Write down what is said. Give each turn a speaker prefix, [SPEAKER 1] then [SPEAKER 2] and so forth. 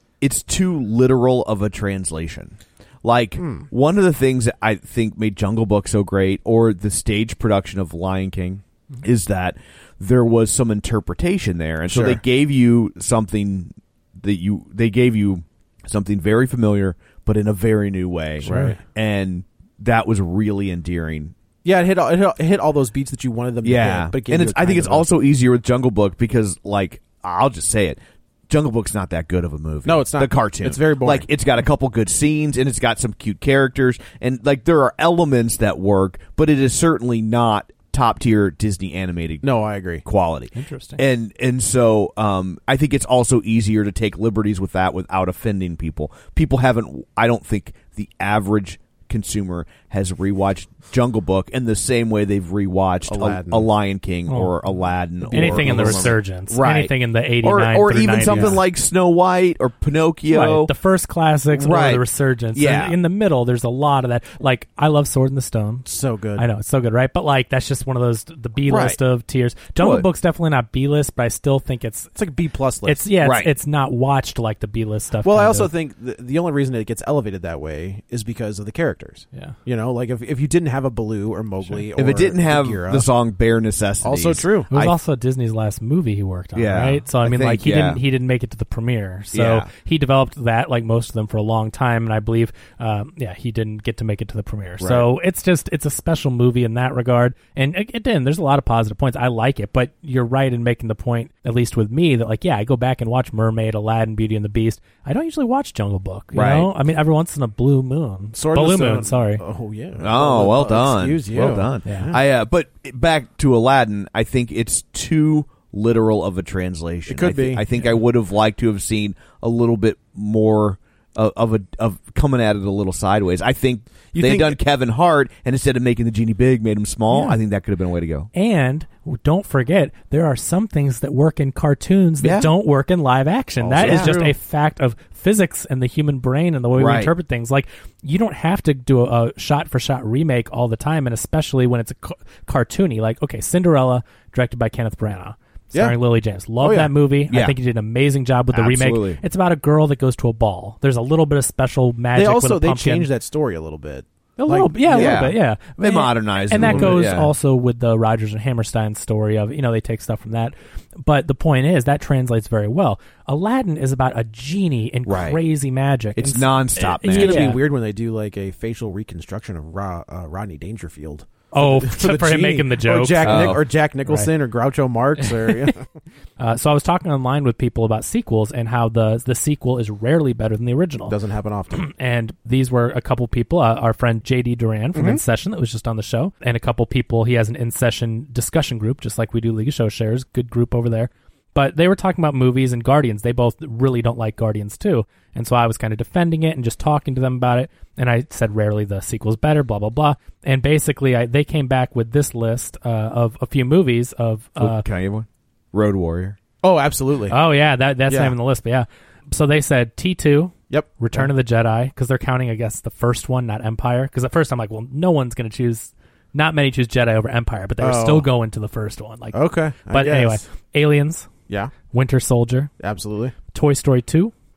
[SPEAKER 1] it's too literal of a translation. Like
[SPEAKER 2] Hmm.
[SPEAKER 1] one of the things that I think made Jungle Book so great, or the stage production of Lion King,
[SPEAKER 2] Mm-hmm.
[SPEAKER 1] is that there was some interpretation there, and so they gave you something that you they gave you something very familiar, but in a very new way,
[SPEAKER 2] Right.
[SPEAKER 1] and that was really endearing
[SPEAKER 3] Yeah, it hit all, it hit, it hit all those beats that you wanted them. to
[SPEAKER 1] yeah,
[SPEAKER 3] hit, but it gave
[SPEAKER 1] and
[SPEAKER 3] you
[SPEAKER 1] it's
[SPEAKER 3] a
[SPEAKER 1] I think
[SPEAKER 3] kind
[SPEAKER 1] it's
[SPEAKER 3] of a-
[SPEAKER 1] also easier with Jungle Book because like I'll just say it. Jungle Book's not that good of a movie.
[SPEAKER 3] No, it's not.
[SPEAKER 1] The cartoon.
[SPEAKER 3] It's very boring.
[SPEAKER 1] Like it's got a couple good scenes and it's got some cute characters and like there are elements that work, but it is certainly not top tier Disney animated
[SPEAKER 3] no. I agree.
[SPEAKER 1] quality. Interesting. And and so um, I think it's also easier to take liberties with that without offending people. People haven't. I don't think the average consumer has rewatched Jungle Book in the same way they've rewatched
[SPEAKER 3] Aladdin. Oh.
[SPEAKER 1] A, a Lion King or Aladdin,
[SPEAKER 2] Anything
[SPEAKER 1] or,
[SPEAKER 2] in the
[SPEAKER 1] or-
[SPEAKER 2] resurgence.
[SPEAKER 1] right?
[SPEAKER 2] Anything in the 89
[SPEAKER 1] or, or
[SPEAKER 2] through
[SPEAKER 1] even
[SPEAKER 2] 90s.
[SPEAKER 1] something like Snow White or Pinocchio.
[SPEAKER 2] Right, the first classics or
[SPEAKER 1] Right.
[SPEAKER 2] the resurgence.
[SPEAKER 1] Yeah.
[SPEAKER 2] And in the middle, there's a lot of that. Like, I love Sword in the Stone.
[SPEAKER 3] So good.
[SPEAKER 2] I know it's so good, right? But like, that's just one of those the B list
[SPEAKER 1] Right.
[SPEAKER 2] of tiers. Jungle
[SPEAKER 1] Well-
[SPEAKER 2] Book's definitely not B list, but I still think it's
[SPEAKER 3] It's like a B plus list.
[SPEAKER 2] it's yeah, it's,
[SPEAKER 1] Right.
[SPEAKER 2] it's not watched like the B list stuff.
[SPEAKER 3] well, I
[SPEAKER 2] kind
[SPEAKER 3] also
[SPEAKER 2] of.
[SPEAKER 3] think the, the only reason it gets elevated that way is because of the characters.
[SPEAKER 2] Yeah.
[SPEAKER 3] You know, like if, if you didn't have a Baloo or Mowgli or
[SPEAKER 1] if it didn't have
[SPEAKER 3] Bagheera,
[SPEAKER 1] the song "Bare Necessities,"
[SPEAKER 3] Also true.
[SPEAKER 2] it was
[SPEAKER 1] I-
[SPEAKER 2] also Disney's last movie he worked on,
[SPEAKER 1] Yeah,
[SPEAKER 2] right? So
[SPEAKER 1] I
[SPEAKER 2] I mean,
[SPEAKER 1] think,
[SPEAKER 2] like he
[SPEAKER 1] yeah.
[SPEAKER 2] didn't he didn't make it to the premiere, so
[SPEAKER 1] Yeah.
[SPEAKER 2] he developed that like most of them for a long time, and I believe, um, yeah, he didn't get to make it to the premiere. So it's just it's a special movie in that regard, and a- again, there's a lot of positive points. I like it, but you're right in making the point, at least with me, that like yeah, I go back and watch Mermaid, Aladdin, Beauty and the Beast. I don't usually watch Jungle Book, you
[SPEAKER 1] Right.
[SPEAKER 2] know? I mean, every once in a blue moon,
[SPEAKER 3] Sword in the
[SPEAKER 2] blue
[SPEAKER 3] Stone.
[SPEAKER 2] moon, sorry.
[SPEAKER 3] Oh yeah.
[SPEAKER 1] Oh, well done.
[SPEAKER 3] Excuse you.
[SPEAKER 1] Well done.
[SPEAKER 2] Yeah.
[SPEAKER 1] I uh, but back to Aladdin, I think it's too literal of a translation.
[SPEAKER 3] It could
[SPEAKER 1] I thi-
[SPEAKER 3] be.
[SPEAKER 1] I think I would have liked to have seen a little bit more of, of a of coming at it a little sideways. I think
[SPEAKER 3] You
[SPEAKER 1] they
[SPEAKER 3] think-
[SPEAKER 1] done Kevin Hart and instead of making the genie big, made him small. I think that could have been a way to go.
[SPEAKER 2] And don't forget, there are some things that work in cartoons that
[SPEAKER 1] Yeah.
[SPEAKER 2] don't work in live action. That is just a fact of physics and the human brain and the way we
[SPEAKER 1] Right.
[SPEAKER 2] interpret things. Like, you don't have to do a shot for shot remake all the time, and especially when it's a ca- cartoony. Like, okay, Cinderella, directed by Kenneth Branagh. Starring Lily James. Love
[SPEAKER 3] Oh, yeah.
[SPEAKER 2] that movie. I
[SPEAKER 1] Yeah.
[SPEAKER 2] think he did an amazing job with the
[SPEAKER 1] Absolutely.
[SPEAKER 2] remake. It's about a girl that goes to a ball. There's a little bit of special magic.
[SPEAKER 3] They also
[SPEAKER 2] with a
[SPEAKER 3] they
[SPEAKER 2] pumpkin.
[SPEAKER 3] changed that story a little bit.
[SPEAKER 2] A little,
[SPEAKER 3] Like,
[SPEAKER 2] yeah, a
[SPEAKER 1] yeah.
[SPEAKER 2] little bit, yeah.
[SPEAKER 1] They modernized
[SPEAKER 2] and
[SPEAKER 1] it a
[SPEAKER 2] that
[SPEAKER 1] little
[SPEAKER 2] goes
[SPEAKER 1] bit, yeah.
[SPEAKER 2] also with the Rogers and Hammerstein story of you know they take stuff from that. But the point is that translates very well. Aladdin is about a genie and
[SPEAKER 1] Right.
[SPEAKER 2] crazy magic.
[SPEAKER 1] It's
[SPEAKER 2] And-
[SPEAKER 1] nonstop, man.
[SPEAKER 2] It's
[SPEAKER 3] It's gonna
[SPEAKER 2] Yeah.
[SPEAKER 3] be weird when they do like a facial reconstruction of Ra- uh, Rodney Dangerfield.
[SPEAKER 2] Oh,
[SPEAKER 3] For the
[SPEAKER 2] for, him
[SPEAKER 3] G.
[SPEAKER 2] making the
[SPEAKER 3] Or
[SPEAKER 2] joke.
[SPEAKER 3] Jack, Nic-
[SPEAKER 1] Oh.
[SPEAKER 3] or Jack Nicholson or Groucho Marx or
[SPEAKER 2] Uh, so I was talking online with people about sequels and how the the sequel is rarely better than the original.
[SPEAKER 3] doesn't happen often.
[SPEAKER 2] and these were a couple people uh, our friend jd duran from in session that was just on the show and a couple people he has an in session discussion group just like we do league of show shares good group over there but they were talking about movies and guardians they both really don't like guardians too and so i was kind of defending it and just talking to them about it and i said rarely the sequel's better blah blah blah and basically I, they came back with this list uh, of a few movies of uh,
[SPEAKER 1] Oh, Can I give one? Road Warrior.
[SPEAKER 3] Oh, absolutely.
[SPEAKER 2] oh yeah that, that's
[SPEAKER 3] Yeah.
[SPEAKER 2] not even the list but yeah so they said t2
[SPEAKER 3] yep.
[SPEAKER 2] Return of the Jedi because they're counting, I guess, the first one, not Empire. Because at first I'm like, well, no one's going to choose, not many choose Jedi over Empire, but they were
[SPEAKER 3] Oh.
[SPEAKER 2] still going to the first one. Like,
[SPEAKER 3] Okay. I
[SPEAKER 2] but
[SPEAKER 3] guess.
[SPEAKER 2] anyway, Aliens,
[SPEAKER 3] Yeah.
[SPEAKER 2] Winter Soldier,
[SPEAKER 3] Absolutely.
[SPEAKER 2] Toy Story 2.